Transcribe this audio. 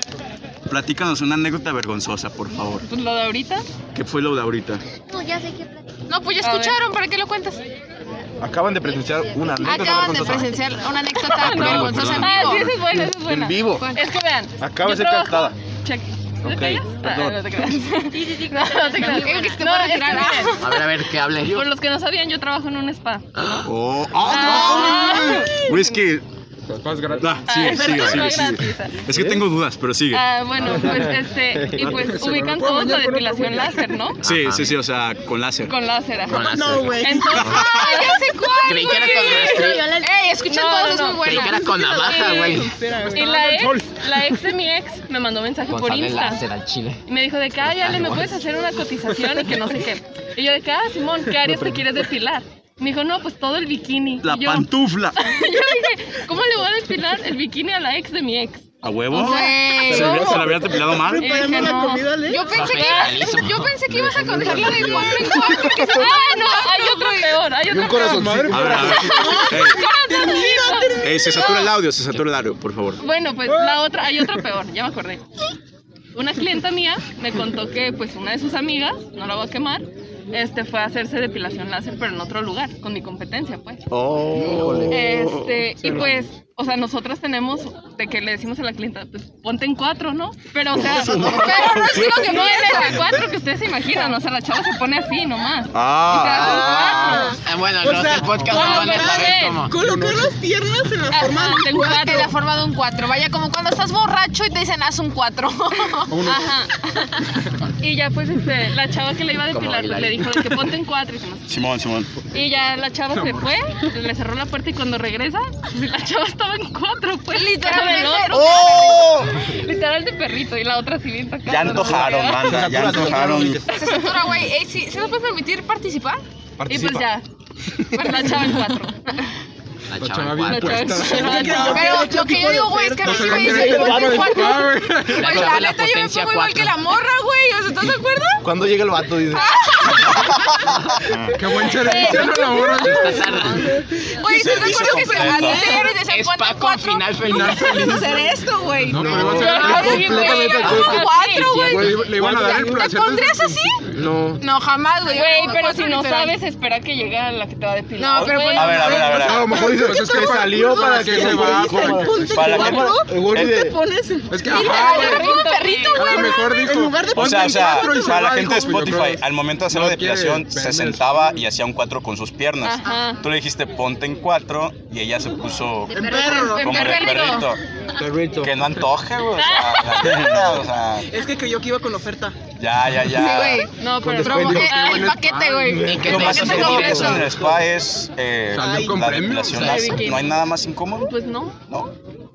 platícanos una anécdota vergonzosa, por favor. Pues lo de ahorita. ¿Qué fue lo de ahorita? No, ya sé qué platico. No, pues ya A ver. escucharon, ¿para qué lo cuentas? a- Acaban de presenciar una anécdota Acaban de vergonzosa. presenciar una anécdota vergonzosa en Ah, sí, vivo. esa es buena, esa es buena. En vivo. Es que vean. Acaba de yo ser trabajo- captada. Check. ¿No Ok, callas? Ah, perdón. no te creas. Sí, sí, sí. No, no te creas. Creo que te No, puedo es que retirar. vean, A ver, a ver, que hable. Por los que no sabían, yo trabajo en un spa. Oh, oh, Ah. no. Güey, es que Vas gratis. Ah, sigue, Ah, sigue, es sigue, verdad, sigue. gratis. Es que tengo dudas, pero sigue. Ah, bueno, pues este. Y pues ubican todos la depilación láser, ¿no? Sí, Ajá. sí, sí, o sea, con láser. Con láser. ajá. Con láser. No, güey. Entonces. ¡Ah, ya sé cuál! Creí que era con rastrillo. ¡Ey, escuchen No, todos, no, es no. muy Creí que buena! era con navaja, güey. Y la ex, la ex de mi ex me mandó mensaje por González Insta. láser al chile. Y me dijo de que, ay, Ale, ¿me puedes hacer una cotización? Y que no sé qué. Y yo de que, ah, Simón, ¿qué áreas te quieres depilar? Me dijo, no, pues todo el bikini. La y yo, pantufla. yo dije, ¿cómo le voy a depilar el bikini a la ex de mi ex? ¿A huevo? Güey. ¿Se la- se la había depilado mal? Preparando Dije, la no. comida, Ale. Yo pensé que ibas, yo pensé que ibas a contarla de cuatro en cuatro. que se- Ah, no, hay otro peor, hay Y otro un corazón. A ver, a ver. peor. Ey, ey, se satura el audio, se satura el audio, por favor. Bueno, pues la otra, hay otra peor, ya me acordé. Una clienta mía me contó que pues una de sus amigas, no la voy a quemar, este fue a hacerse depilación láser, pero en otro lugar, con mi competencia, pues. Oh, Este, y pues, O sea, nosotros tenemos de que le decimos a la clienta, pues ponte en cuatro, ¿no? Pero, o sea, pero no es lo que ponen en cuatro que ustedes se imaginan. O sea, la chava se pone así nomás. Ah, O Ah, bueno, O los sea, del podcast bueno, no van a pero a saber ver, cómo. Colocar las piernas en la Ah, forma ah, de tengo un De la cuatro. forma de un 4. Vaya, como cuando estás borracho y te dicen haz un 4. Ajá. Y ya pues este, la chava que le iba a Como depilar pues, bailar. le dijo de que ponte en cuatro y se nos- Simón, Simón. Y ya la chava se fue, le cerró la puerta y cuando regresa, pues, la chava estaba en cuatro, pues Literalmente. estaba del otro, ¡Oh! literal de perrito y la otra así bien sacada. Ya ¿no? antojaron, manda, ya antojaron. Se satura, güey. Ey, ¿sí, ¿Se nos puede permitir participar? Y pues ya. Pues la chava en cuatro. La La chava chava en bien cuatro. puesta. La chava- Pero lo que yo digo, güey, es que a mí sí me dicen Ah, ponte en 4. Pues La- la la neta yo me potencia pongo igual cuatro. que la morra, güey. O sea, ¿estás de acuerdo? ¿Cuándo llega el vato? Dice. Ah. Qué buen servicio, no la hora. Güey, ¿estás de acuerdo que se completo. a los señores decían Es cuánto Paco, cuatro? final feliz. Nunca vamos a hacer esto, güey. No, pero No. iba a ser Ah, algo sí, güey, completamente yo opuesto. como cuatro, güey. Güey, Le iban a dar el ¿Te placer. de- pondrías así? No. No, jamás, güey. Yo Güey, como pero cuatro si no literal. sabes, espera que llegue a la que te va a depilar. No, pero güey. pues- A ver, a ver, a ver. A a lo ver. mejor dices, es que salió para que se va. güey. Ponte Para en la cuatro. El cámara. este güey Te dice. pones en Es que, Literal, Ah, ajá, yo me güey. pongo perrito, A güey. lo mejor dijo. En lugar de ponte O sea, en o sea, cuatro y se para la va, gente de dijo, pues, yo Spotify, creo- al momento de hacer la no quiere depilación, se vender. sentaba y hacía un cuatro con sus piernas. Ajá. Tú le dijiste ponte en cuatro y ella se puso Em, En perro. En como de perrito. perrito. Perrito. Que no antoje, güey. O sea, la neta, o sea, Es que creyó que iba con oferta. ya, ya, Sí, ya. güey. No, pero Ah, Pero Dijo, eh, qué el buen paquete, spa, güey. güey. Y que Lo te más ¿Qué te efectivo que es compras? en el spa es eh, Salió con la premio. depilación. Sale láser. bikini. No hay nada más incómodo, Pues no. ¿no?